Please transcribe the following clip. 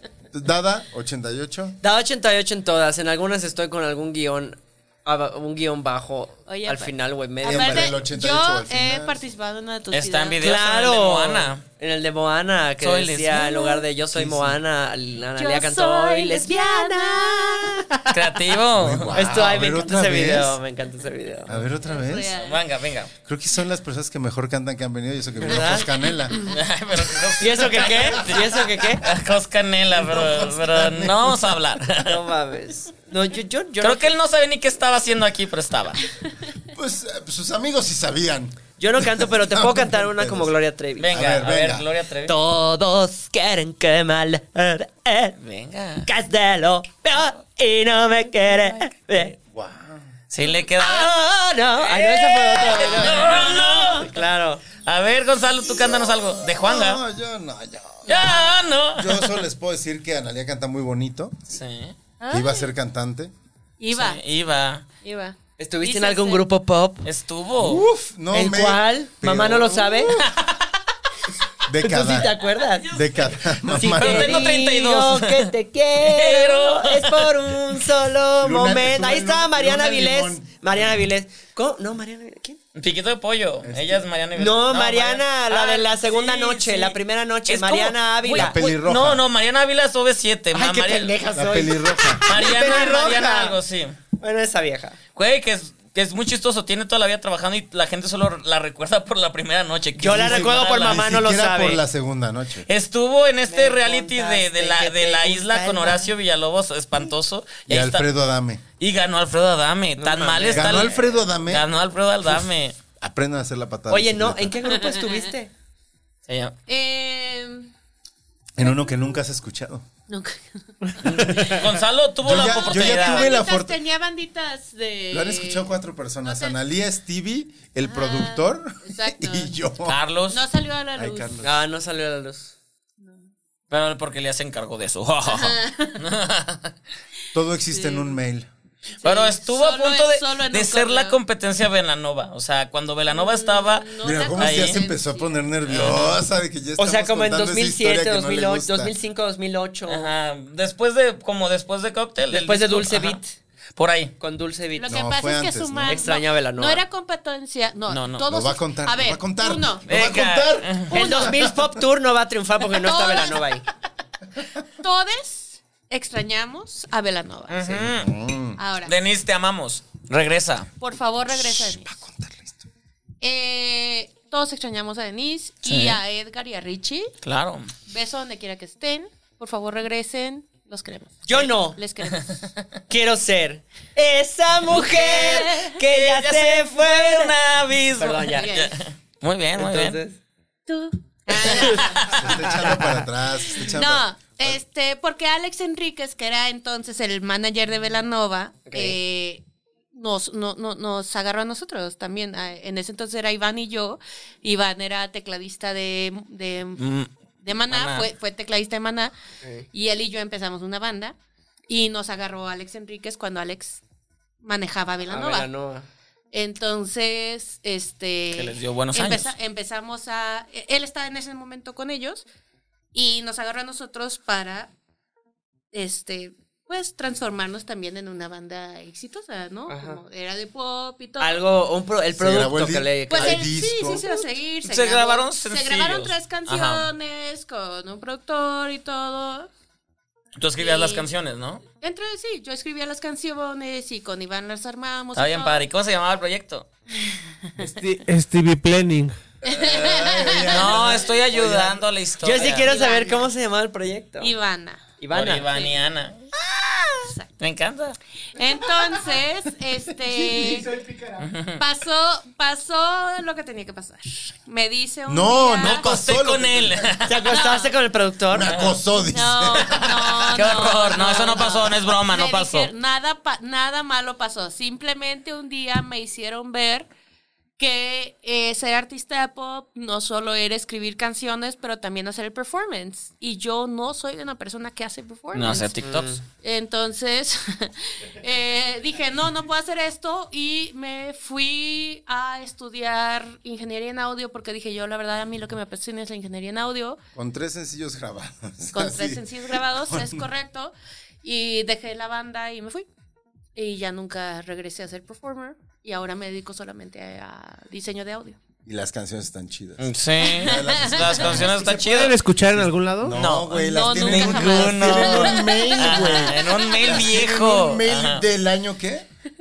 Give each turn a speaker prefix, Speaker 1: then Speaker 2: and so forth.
Speaker 1: Dada, 88.
Speaker 2: Da 88 en todas. En algunas estoy con algún guión, ab- un guión bajo
Speaker 3: Oye,
Speaker 2: al
Speaker 3: pa-
Speaker 2: final o en medio.
Speaker 1: Aparte- para
Speaker 3: Aparte,
Speaker 1: el 88
Speaker 3: yo
Speaker 1: al
Speaker 3: he
Speaker 1: final.
Speaker 3: participado en una de tus
Speaker 4: Está en video. en
Speaker 3: videos.
Speaker 4: el de
Speaker 2: Claro.
Speaker 4: Moana.
Speaker 2: Ah, En el de Moana, que
Speaker 4: Soy
Speaker 2: decía
Speaker 4: lesbiana.
Speaker 2: en lugar de yo soy Moana, Analia
Speaker 3: Yo
Speaker 2: cantó
Speaker 3: soy
Speaker 2: soy lesbiana.
Speaker 4: Creativo.
Speaker 1: Wow,
Speaker 2: Esto, ay, me
Speaker 1: a ver,
Speaker 2: encanta
Speaker 1: otra
Speaker 2: ese
Speaker 1: vez.
Speaker 2: video, me encanta ese video.
Speaker 1: A ver, otra vez.
Speaker 3: Real.
Speaker 4: Venga, venga.
Speaker 1: Creo que son las personas que mejor cantan que han venido y eso que vino
Speaker 2: ¿Verdad?
Speaker 1: Jos Canela.
Speaker 4: Ay, pero-
Speaker 2: ¿Y eso que qué? ¿Y eso que qué?
Speaker 4: Jos Canela, pero, pero no vamos a hablar.
Speaker 2: No mames. No, yo, yo, yo,
Speaker 4: Creo
Speaker 2: no,
Speaker 4: que él no sabe ni qué estaba haciendo aquí, pero estaba.
Speaker 1: Pues eh, sus amigos sí sabían.
Speaker 2: yo no canto, pero te puedo cantar una como Gloria Trevi.
Speaker 4: Venga,
Speaker 1: A
Speaker 4: a
Speaker 1: ver,
Speaker 4: ver,
Speaker 1: venga.
Speaker 4: Gloria Trevi.
Speaker 2: Todos quieren que mal
Speaker 4: Venga.
Speaker 2: Castelo y no me quiere. ver.
Speaker 4: Sí le queda.
Speaker 2: Ah, no. Ay, no, esa fue otra. No, no. Claro.
Speaker 4: A ver, Gonzalo, tú cántanos algo. De Juanga.
Speaker 1: No, yo no, yo.
Speaker 4: Ya, no.
Speaker 1: Yo solo les puedo decir que Analia canta muy bonito.
Speaker 4: Sí.
Speaker 1: que Iba a ser cantante.
Speaker 3: Iba,
Speaker 4: sí, Iba.
Speaker 3: iba.
Speaker 2: ¿Estuviste
Speaker 3: Hice
Speaker 2: en algún
Speaker 3: ese-
Speaker 2: grupo pop?
Speaker 4: Estuvo.
Speaker 1: Uf, no
Speaker 2: ¿El
Speaker 1: me- Uh.
Speaker 2: cual? ¿Mamá no lo sabe? ¿Tú sí te
Speaker 1: Década.
Speaker 2: acuerdas?
Speaker 1: Década. Mamá.
Speaker 2: Si
Speaker 4: pero
Speaker 2: te
Speaker 4: tengo
Speaker 2: digo
Speaker 4: 32.
Speaker 2: que te quiero es por un solo
Speaker 1: Luna-
Speaker 2: momento. Ahí
Speaker 1: Luna-
Speaker 2: estaba Mariana
Speaker 1: Luna
Speaker 2: Vilés.
Speaker 1: Limón.
Speaker 2: Mariana Vilés. ¿Cómo? No, Mariana. ¿Quién?
Speaker 4: Piquito de pollo. Ella es Mariana. Iber-
Speaker 2: Este- No, Mariana, la de la
Speaker 4: Ah,
Speaker 2: segunda noche, la primera noche,
Speaker 4: como-
Speaker 2: Mariana Ávila.
Speaker 4: Güey,
Speaker 1: La pelirroja.
Speaker 4: No, no, Mariana Ávila es OV7.
Speaker 2: Ay,
Speaker 4: ma-
Speaker 2: qué
Speaker 4: Maria-
Speaker 2: pendeja
Speaker 1: La
Speaker 2: soy.
Speaker 1: pelirroja.
Speaker 4: Mariana,
Speaker 2: pelirroja.
Speaker 4: Mariana algo, sí.
Speaker 2: Bueno, esa vieja.
Speaker 4: Güey, que es, que es muy chistoso. Tiene toda la vida trabajando y la gente solo la recuerda por la primera noche. que
Speaker 2: Yo
Speaker 4: es
Speaker 2: la
Speaker 4: muy
Speaker 2: recuerdo por
Speaker 4: mala.
Speaker 2: mamá, no
Speaker 1: Ni
Speaker 2: lo
Speaker 1: siquiera
Speaker 2: sabe. Eh,
Speaker 1: por la segunda noche.
Speaker 4: Estuvo en este
Speaker 2: Me
Speaker 4: reality de, de
Speaker 2: contaste
Speaker 4: la,
Speaker 2: que
Speaker 4: de
Speaker 2: te
Speaker 4: la
Speaker 2: gusta
Speaker 4: isla
Speaker 2: el
Speaker 4: con
Speaker 2: mar.
Speaker 4: Horacio Villalobos, espantoso.
Speaker 1: Y
Speaker 4: ahí está-
Speaker 1: Alfredo Adame.
Speaker 4: y ganó Alfredo Adame. Tan mal está
Speaker 1: ¿Ganó
Speaker 4: el-
Speaker 1: Alfredo Adame?
Speaker 4: Ganó Alfredo Adame.
Speaker 1: Aprendan a hacer la patada. de
Speaker 2: Oye, no,
Speaker 1: bicicleta.
Speaker 2: ¿en qué grupo estuviste?
Speaker 4: Se llama-
Speaker 3: Eh,
Speaker 1: En uno que nunca has escuchado.
Speaker 3: nunca.
Speaker 4: Gonzalo tuvo
Speaker 1: Yo
Speaker 4: la
Speaker 1: ya- yo ya
Speaker 4: oportunidad.
Speaker 1: tuve la-
Speaker 3: Banditas,
Speaker 1: fortu-
Speaker 3: tenía banditas de.
Speaker 1: Lo han escuchado cuatro personas.
Speaker 3: no sé.
Speaker 1: Analía Stevie, el
Speaker 2: Ah,
Speaker 1: productor
Speaker 3: exacto.
Speaker 1: y yo.
Speaker 4: Carlos,
Speaker 3: No salió a la
Speaker 1: Ay,
Speaker 3: luz.
Speaker 1: Carlos.
Speaker 2: Ah, no salió a la luz.
Speaker 4: pero porque le hacen cargo de eso.
Speaker 1: Todo existe en un mail.
Speaker 4: pero estuvo a
Speaker 3: Solo
Speaker 4: punto
Speaker 3: en-
Speaker 4: de,
Speaker 3: solo en
Speaker 4: de
Speaker 3: un
Speaker 4: ser la
Speaker 3: correo.
Speaker 4: competencia de Velanova. O sea, cuando Velanova estaba.
Speaker 3: No
Speaker 1: Mira,
Speaker 3: te
Speaker 1: cómo se
Speaker 4: ahí.
Speaker 1: ya se empezó a poner nerviosa de que ya
Speaker 2: Ah. O sea,
Speaker 1: estamos
Speaker 2: como en
Speaker 1: contando esa
Speaker 2: 2007,
Speaker 1: historia que no le
Speaker 2: 2008,
Speaker 1: gusta.
Speaker 2: 2005, 2008.
Speaker 4: ajá, después de. Como después de cóctel. el
Speaker 2: Después de
Speaker 4: disco-
Speaker 2: Dulce
Speaker 4: ajá,
Speaker 2: Beat.
Speaker 4: Por ahí.
Speaker 2: Con Dulce Vita.
Speaker 3: Lo
Speaker 1: No,
Speaker 3: que
Speaker 1: fue
Speaker 3: pasa es que
Speaker 1: antes,
Speaker 3: su
Speaker 1: ¿no?
Speaker 3: madre.
Speaker 2: Extrañaba a Belanova.
Speaker 3: No era competencia. No,
Speaker 4: No, no.
Speaker 1: Lo
Speaker 3: Todos,
Speaker 1: va a contar,
Speaker 3: A
Speaker 1: lo
Speaker 3: ver,
Speaker 1: va a contar.
Speaker 3: Uno.
Speaker 1: Lo va a
Speaker 4: Venga.
Speaker 1: contar.
Speaker 2: El 2000 Pop Tour no va a triunfar porque no está
Speaker 3: Todas-
Speaker 2: Velanova ahí.
Speaker 3: Todos extrañamos a Velanova. Ahora,
Speaker 4: Mm. Denise, te amamos. Regresa.
Speaker 3: por favor, regresa Denise. Eh, todos extrañamos a Denise
Speaker 4: Sí.
Speaker 3: y a Edgar y a Richie.
Speaker 4: Claro.
Speaker 3: Beso donde quiera que estén. Por favor, regresen. Los queremos.
Speaker 2: Yo no.
Speaker 3: Les queremos.
Speaker 2: Quiero ser esa mujer que ya se fue.
Speaker 4: Un abismo.
Speaker 2: Perdón, ya.
Speaker 3: Bien.
Speaker 4: Muy bien, muy bien.
Speaker 2: Entonces,
Speaker 3: Tú.
Speaker 1: Se está echando para atrás. se está echando
Speaker 3: Ah, No,
Speaker 1: para-
Speaker 3: este, porque Alex Enríquez, que era entonces el manager de Velanova,
Speaker 2: Ok.
Speaker 3: eh, nos, no, no- nos agarró a nosotros también. Ah, En ese entonces era Iván y yo. Iván era tecladista de, de,
Speaker 4: Mm,
Speaker 3: de Maná,
Speaker 4: Maná.
Speaker 3: Fue, fue tecladista de Maná. Y él y yo empezamos una banda. Y nos agarró Alex Enríquez cuando Alex manejaba
Speaker 2: a
Speaker 3: Velanova.
Speaker 2: Belanova.
Speaker 3: Entonces, este.
Speaker 4: Que les dio buenos años.
Speaker 3: Empezamos a. e-, Él estaba en ese momento con ellos y nos agarró a nosotros para. Este. Pues transformarnos también en una banda exitosa, ¿no?
Speaker 2: Ajá.
Speaker 3: Como era de pop y todo.
Speaker 2: Algo, un pro- el
Speaker 1: Se grabó el
Speaker 2: producto que
Speaker 1: di-
Speaker 2: le.
Speaker 3: Pues
Speaker 1: Hay
Speaker 3: el- sí,
Speaker 1: disco.
Speaker 3: sí, se va a seguir.
Speaker 4: Se grabaron
Speaker 3: Se
Speaker 4: sencillos.
Speaker 3: grabaron tres
Speaker 4: Ajá.
Speaker 3: canciones con un productor y todo.
Speaker 4: Tú escribías
Speaker 3: Sí.
Speaker 4: las canciones, ¿no?
Speaker 3: Entre sí, yo escribía las canciones y con Iván las armamos.
Speaker 1: Ah,
Speaker 4: Está
Speaker 3: y
Speaker 4: bien,
Speaker 3: todo.
Speaker 4: padre. ¿Y ¿Cómo se llamaba el proyecto?
Speaker 5: Stevie Planning.
Speaker 4: No, estoy ayudando a la historia.
Speaker 2: Yo sí quiero saber
Speaker 3: Ivana.
Speaker 2: cómo se llamaba el proyecto.
Speaker 3: Ivana.
Speaker 4: Por
Speaker 2: Ivana.
Speaker 4: Ivaniana. Me encanta.
Speaker 3: Entonces, este pasó, pasó lo que tenía que pasar. Me dice un
Speaker 1: No,
Speaker 3: día-
Speaker 1: no pasó.
Speaker 4: Acosté
Speaker 1: lo
Speaker 4: con
Speaker 1: que-
Speaker 4: él.
Speaker 2: ¿Te acostaste con el productor?
Speaker 1: Me acosó, dice.
Speaker 3: No, no,
Speaker 4: Qué horror, no, eso no pasó, no es broma, no
Speaker 3: Me
Speaker 4: pasó.
Speaker 3: dijeron- nada, pa- nada malo pasó. Simplemente un día me hicieron ver que eh, ser artista de pop no solo era escribir canciones, pero también hacer el performance. Y yo no soy una persona que hace performance.
Speaker 4: No hacer TikToks.
Speaker 3: Entonces, eh, dije, no, no puedo hacer esto y me fui a estudiar ingeniería en audio porque dije, yo la verdad a mí lo que me apasiona es la ingeniería en audio,
Speaker 1: Con tres sencillos grabados.
Speaker 3: con
Speaker 1: así.
Speaker 3: tres sencillos grabados, es correcto, y dejé la banda y me fui. Y ya nunca regresé a ser performer y ahora me dedico solamente a diseño de audio.
Speaker 1: Y las canciones están chidas.
Speaker 4: Mm, Sí. Las canciones están
Speaker 5: ¿Pueden
Speaker 4: chidas.
Speaker 5: escuchar en algún lado?
Speaker 1: No, güey, las
Speaker 3: no,
Speaker 1: tienen
Speaker 3: nunca
Speaker 1: las
Speaker 3: jamás.
Speaker 1: tienen en un mail,
Speaker 4: Ajá,
Speaker 1: güey.
Speaker 4: en un mail
Speaker 1: Las tienen En
Speaker 4: viejo.
Speaker 1: un mail
Speaker 4: Ajá.
Speaker 1: del año qué?